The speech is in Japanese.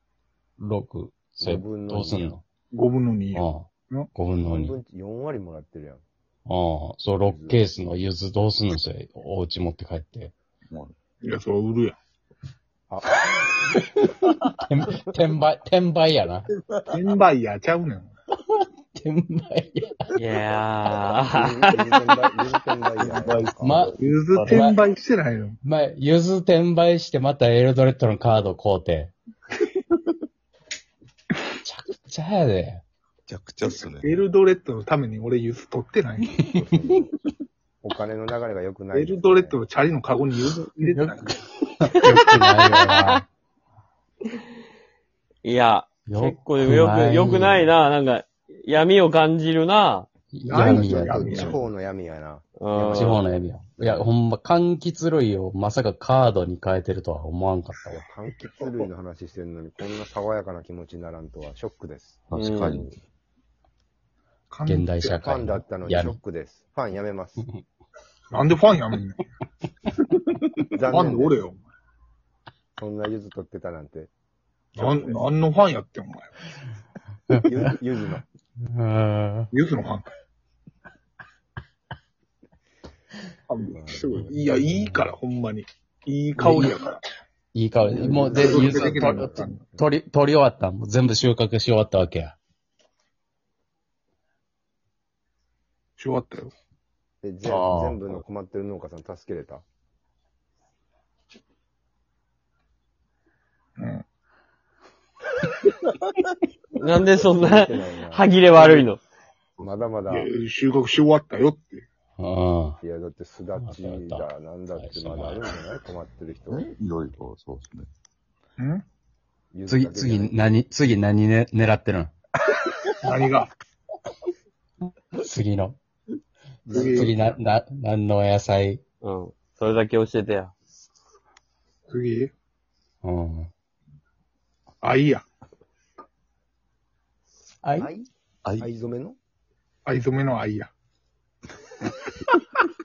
6。それ五分の二どうすんの5分の2やん。うん。5分の半2。あ分4割もらってるやん。あ、そう、6ケースの柚子どうすんのそれ、お家持って帰って。 いや、それ売るやん。転転売、転売やな。転売やちゃうねん。転売屋。いやー。ま、ゆず転売してないの。まあ、ゆず転売してまたエルドレッドのカード買うて。めちゃくちゃやで。ちゃくちゃっすね。エルドレッドのために俺ゆず取ってない。お金の流れが良くない、エルドレッドのチャリのカゴにゆず入れてない。よくないよな。いや、よ結構でもよく、よくない。な。なんか、闇を感じるな。闇や闇闇地や方の闇やな。うん。地方の闇や。いや、ほんま、柑橘類をまさかカードに変えてるとは思わんかったわ。柑橘類の話してるのに、こんな爽やかな気持ちにならんとは、ショックです。確かに。現代社ファ会ンだったののにショ闇ッ。クです。ファンやめます。なんでファンやめんねん。フ残ァン念でおれです。よ。そんなゆず取ってたなんて。なん、なんのファンやってんお前。ゆゆずの。うん。ゆずのファンかよ。すごい。いや、いいから、ほんまに。いい香りやから。いい香り。もう、で、ゆず、取取取り、取り終わったんもう全部収穫し終わったわけや。し終わったよ。でぜあー全部の困ってる農家さん助けれた。うん。なんでそんな助け、ないな歯切れ悪いの。まだまだ。いいや収穫し終わったよって。うん。や、だってすだちだ、なんだってまだあるんじゃない困ってる人。ねいろいろ、そうですね。んゆず次、だけじゃない次、何、次何ね、狙ってるの何が次の。次次な、な、何の野菜。うん。それだけ教えてや。次うん。あ、いいや。あい藍あい、藍染めの藍染めのあいや。